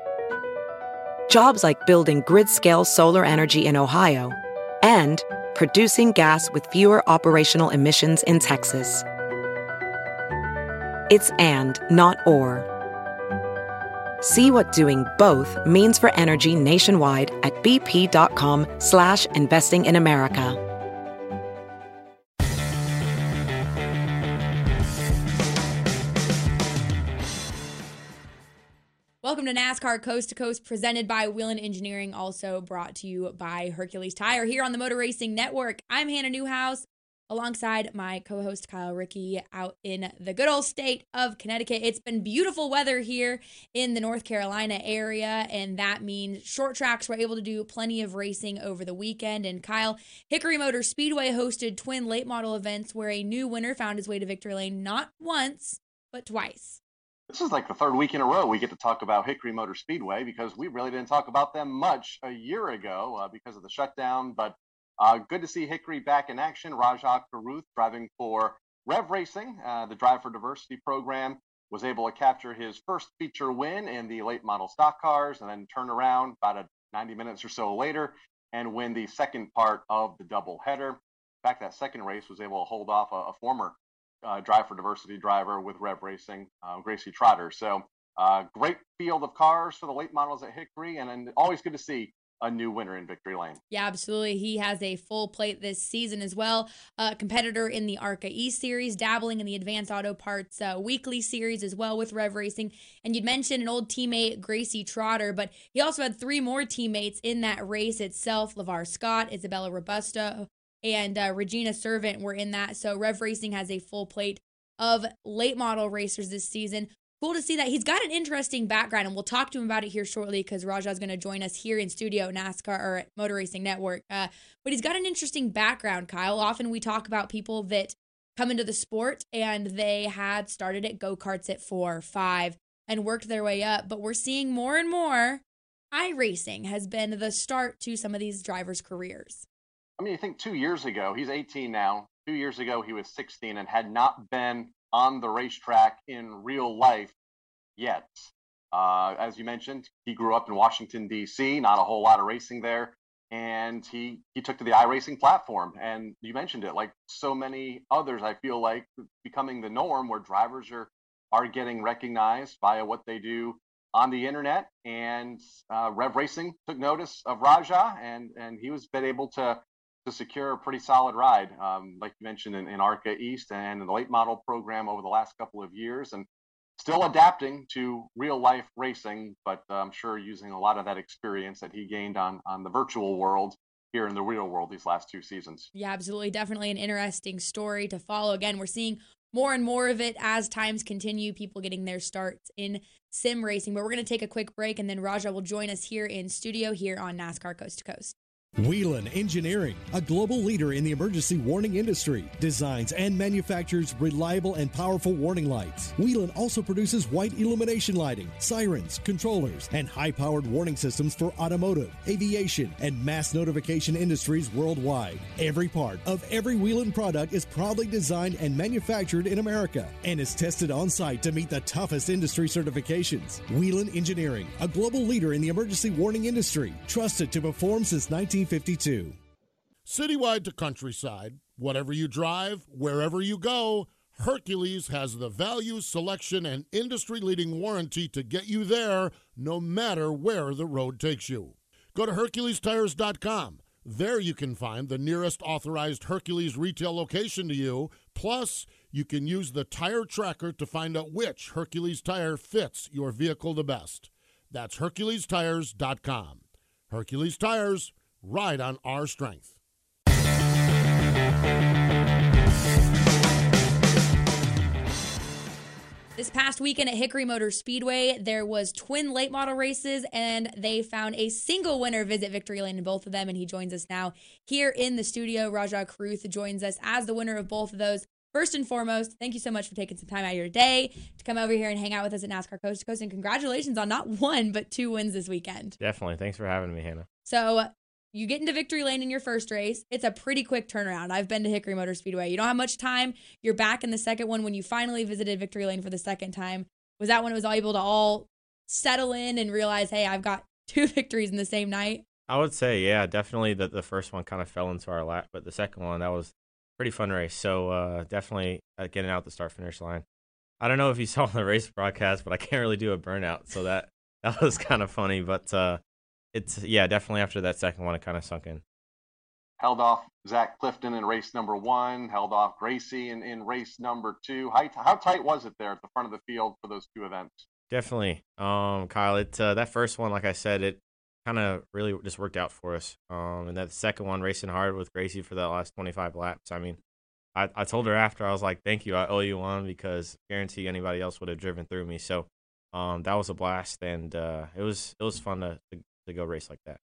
Jobs like building grid scale solar energy in Ohio and producing gas with fewer operational emissions in Texas. It's and, not or. See what doing both means for energy nationwide at bp.com slash investing in America. Welcome to NASCAR Coast to Coast, presented by Whelen Engineering, also brought to you by Hercules Tire here on the Motor Racing Network. I'm Hannah Newhouse alongside my co host Kyle Rickey out in the good old state of Connecticut. It's been beautiful weather here in the North Carolina area, and that means short tracks were able to do plenty of racing over the weekend. And Kyle, Hickory Motor Speedway hosted twin late model events where a new winner found his way to victory lane not once, but twice. This is like the third week in a row we get to talk about Hickory Motor Speedway because we really didn't talk about them much a year ago uh, because of the shutdown. But uh, good to see Hickory back in action. Rajah Caruth driving for Rev Racing, uh, the Drive for Diversity program, was able to capture his first feature win in the late model stock cars and then turn around about a 90 minutes or so later and win the second part of the double header. In fact, that second race was able to hold off a, a former uh, Drive for Diversity driver with Rev Racing, uh, Gracie Trotter. So, uh, great field of cars for the late models at Hickory, and, and always good to see a new winner in victory lane. Yeah, absolutely. He has a full plate this season as well. A competitor in the ARCA E series, dabbling in the Advanced Auto Parts uh, weekly series as well with Rev Racing. And you'd mentioned an old teammate, Gracie Trotter, but he also had three more teammates in that race itself LeVar Scott, Isabella Robusto, and uh, Regina Sirvent were in that. So Rev Racing has a full plate of late model racers this season cool to see that he's got an interesting background, and we'll talk to him about it here shortly because Rajah is going to join us here in studio, NASCAR or Motor Racing Network. Uh, but he's got an interesting background, Kyle. Often we talk about people that come into the sport and they had started at go karts at four, five, and worked their way up. But we're seeing more and more iRacing has been the start to some of these drivers' careers. I mean, I think two years ago, he's 18 now. Two years ago, he was 16 and had not been on the racetrack in real life yet. Uh, as you mentioned, he grew up in Washington, D.C., not a whole lot of racing there. And he, he took to the iRacing platform. And you mentioned it, like so many others, I feel like becoming the norm where drivers are, are getting recognized via what they do on the internet. And uh, Rev Racing took notice of Rajah, and, and he was been able to to secure a pretty solid ride, um, like you mentioned in, in ARCA East and in the late model program over the last couple of years, and still adapting to real life racing, but uh, I'm sure using a lot of that experience that he gained on on the virtual world here in the real world these last two seasons. Yeah, absolutely, definitely an interesting story to follow. Again, we're seeing more and more of it as times continue, people getting their starts in sim racing. But we're going to take a quick break, and then Rajah will join us here in studio here on NASCAR Coast to Coast. Whelen Engineering, a global leader in the emergency warning industry, designs and manufactures reliable and powerful warning lights. Whelen also produces white illumination lighting, sirens, controllers, and high powered warning systems for automotive, aviation, and mass notification industries worldwide. Every part of every Whelen product is proudly designed and manufactured in America and is tested on site to meet the toughest industry certifications. Whelen Engineering, a global leader in the emergency warning industry, trusted to perform since 19. 1952. Citywide to countryside, whatever you drive, wherever you go, Hercules has the value, selection, and industry leading warranty to get you there no matter where the road takes you. Go to HerculesTires.com. There you can find the nearest authorized Hercules retail location to you. Plus, you can use the tire tracker to find out which Hercules tire fits your vehicle the best. That's HerculesTires.com. Hercules Tires ride on our strength. This past weekend at Hickory Motor Speedway, there was twin late model races, and they found a single winner visit victory lane in both of them. And he joins us now here in the studio. Rajah Caruth joins us as the winner of both of those. First and foremost, thank you so much for taking some time out of your day to come over here and hang out with us at NASCAR Coast to Coast. And congratulations on not one, but two wins this weekend. Definitely. Thanks for having me, Hannah. So you get into victory lane in your first race. It's a pretty quick turnaround. I've been to Hickory Motor Speedway. You don't have much time. You're back in the second one when you finally visited victory lane for the second time. Was that when it was all able to all settle in and realize, hey, I've got two victories in the same night? I would say, yeah, definitely that the first one kind of fell into our lap, but the second one, that was pretty fun race. So uh, definitely uh, getting out the start finish line. I don't know if you saw the race broadcast, but I can't really do a burnout, so that that was kind of funny. But uh, it's yeah, definitely after that second one, it kind of sunk in. Held off Zach Clifton in race number one. Held off Gracie in, in race number two. How, how tight was it there at the front of the field for those two events? Definitely, um, Kyle. It uh, that first one, like I said, it kind of really just worked out for us. Um, and that second one, racing hard with Gracie for that last 25 laps. I mean, I, I told her after I was like, "Thank you, I owe you one because guarantee anybody else would have driven through me." So, um, that was a blast, and uh, it was it was fun to, to to go race like that.